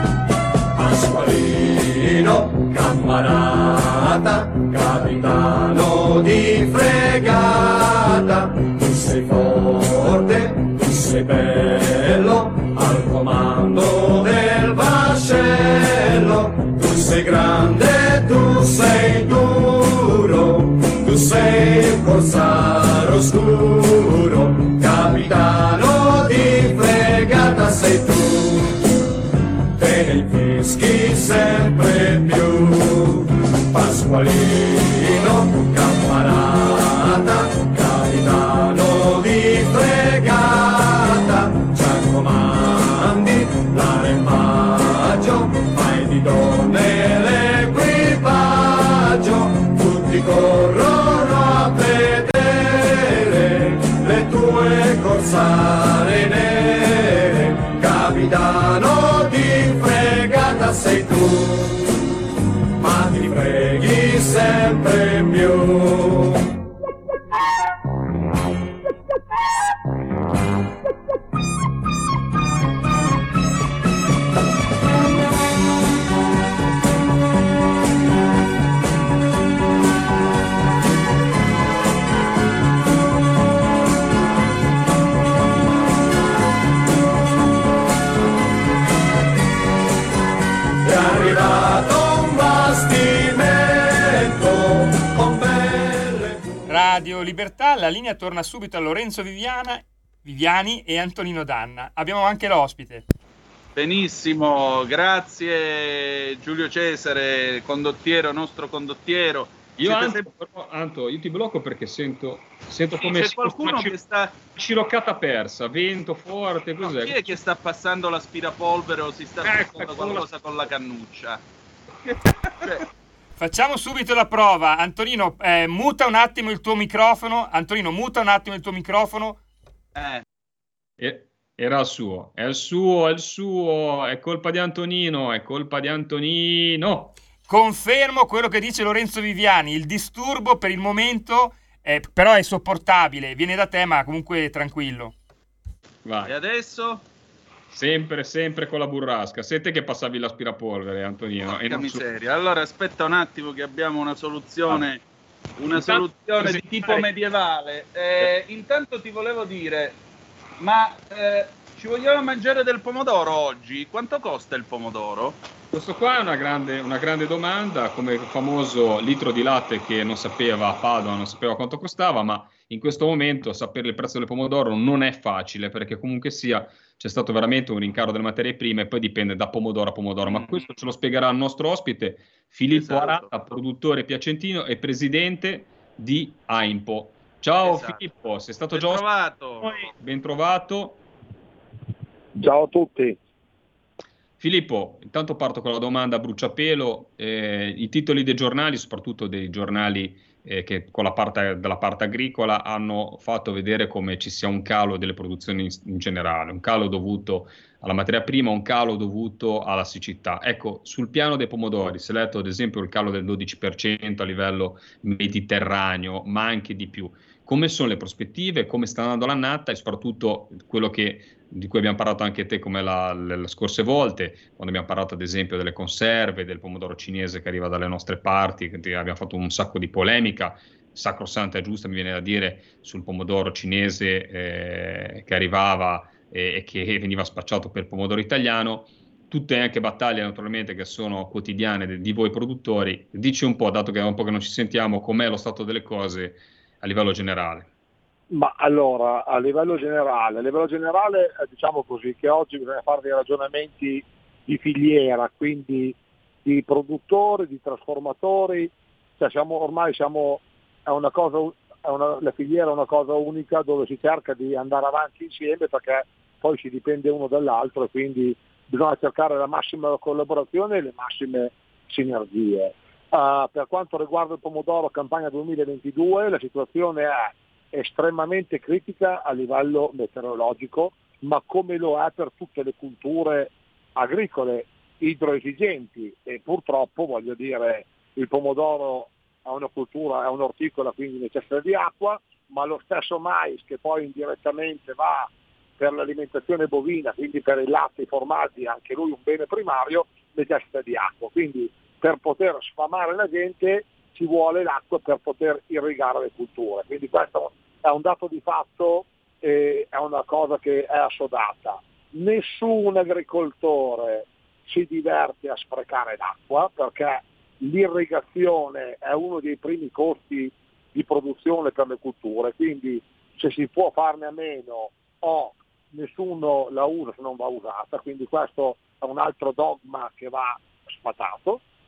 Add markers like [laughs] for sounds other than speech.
Pasqualino, cammarata, capitano di fregata, tu sei forte, tu sei bello, al comando del vascello, tu sei grande, sei duro, tu sei un corsaro scuro, capitano di fregata sei tu te ne infischi sempre più. Pasqualino, tutti corrono a vedere le tue corsare nere, capitano di fregata sei tu, ma ti freghi sempre più. La linea torna subito a Lorenzo Viviana, Viviani e Antonino Danna. Abbiamo anche l'ospite. Benissimo, grazie Giulio Cesare, condottiero, nostro condottiero. Io, Anto, sempre- però, Anto, io ti blocco perché sento, sento Sì, come c'è se qualcuno una che ci- sta sciroccata persa, vento forte, No, cos'è? chi è che sta passando l'aspirapolvere o si sta Ecco, facendo ecco, qualcosa con la cannuccia? [laughs] Cioè, Facciamo subito la prova. Antonino, eh, muta un attimo il tuo microfono. Antonino, muta un attimo il tuo microfono. eh, E- Era il suo, è il suo, è il suo, è colpa di Antonino, è colpa di Antonino. Confermo quello che dice Lorenzo Viviani. Il disturbo per il momento, eh, però è sopportabile. Viene da te, ma comunque tranquillo. e Vai, adesso? Sempre, sempre con la burrasca. Sei te che passavi l'aspirapolvere, Antonino. e Porca non su- miseria. Allora aspetta un attimo che abbiamo una soluzione, una Intanto soluzione di tipo medievale. Eh, intanto ti volevo dire, ma eh, ci vogliamo mangiare del pomodoro oggi? Quanto costa il pomodoro? Questo qua è una grande, una grande domanda, come il famoso litro di latte che non sapeva a Padova, non sapeva quanto costava, ma in questo momento sapere il prezzo del pomodoro non è facile perché comunque sia c'è stato veramente un rincaro delle materie prime e poi dipende da pomodoro a pomodoro, ma Mm. questo ce lo spiegherà il nostro ospite Filippo Esatto. Arata, produttore piacentino e presidente di AIMPO. Ciao Esatto. Filippo, sei stato Ben già ospite trovato. ben trovato. Ciao a tutti. Filippo, intanto parto con la domanda a bruciapelo. Eh, I titoli dei giornali, soprattutto dei giornali eh, che con la parte, della parte agricola, hanno fatto vedere come ci sia un calo delle produzioni in, in generale, un calo dovuto alla materia prima, un calo dovuto alla siccità. Ecco, sul piano dei pomodori, è letto ad esempio il calo del 12% a livello mediterraneo, ma anche di più. Come sono le prospettive, come sta andando l'annata e soprattutto quello che di cui abbiamo parlato anche te come la, le, le scorse volte, quando abbiamo parlato ad esempio delle conserve, del pomodoro cinese che arriva dalle nostre parti, abbiamo fatto un sacco di polemica, sacrosanta e giusta mi viene da dire, sul pomodoro cinese eh, che arrivava e, e che veniva spacciato per pomodoro italiano, tutte anche battaglie naturalmente che sono quotidiane di, di voi produttori. Dici un po', dato che è un po' che non ci sentiamo, com'è lo stato delle cose a livello generale? Ma allora, a livello generale, a livello generale eh, diciamo così che oggi bisogna fare dei ragionamenti di filiera, quindi di produttori, di trasformatori, cioè siamo, ormai siamo, è una cosa, è una, la filiera è una cosa unica dove si cerca di andare avanti insieme perché poi si dipende uno dall'altro e quindi bisogna cercare la massima collaborazione e le massime sinergie. Uh, per quanto riguarda il pomodoro campagna 2022 la situazione è estremamente critica a livello meteorologico, ma come lo è per tutte le culture agricole idroesigenti e purtroppo voglio dire il pomodoro è una cultura, è un'orticola quindi necessita di acqua, ma lo stesso mais che poi indirettamente va per l'alimentazione bovina, quindi per il latte, i formaggi, anche lui un bene primario, necessita di acqua. Quindi per poter sfamare la gente ci vuole l'acqua per poter irrigare le culture. Quindi questo è un dato di fatto e è una cosa che è assodata. Nessun agricoltore si diverte a sprecare l'acqua perché l'irrigazione è uno dei primi costi di produzione per le culture, quindi se si può farne a meno o nessuno la usa se non va usata, quindi questo è un altro dogma che va sfatato.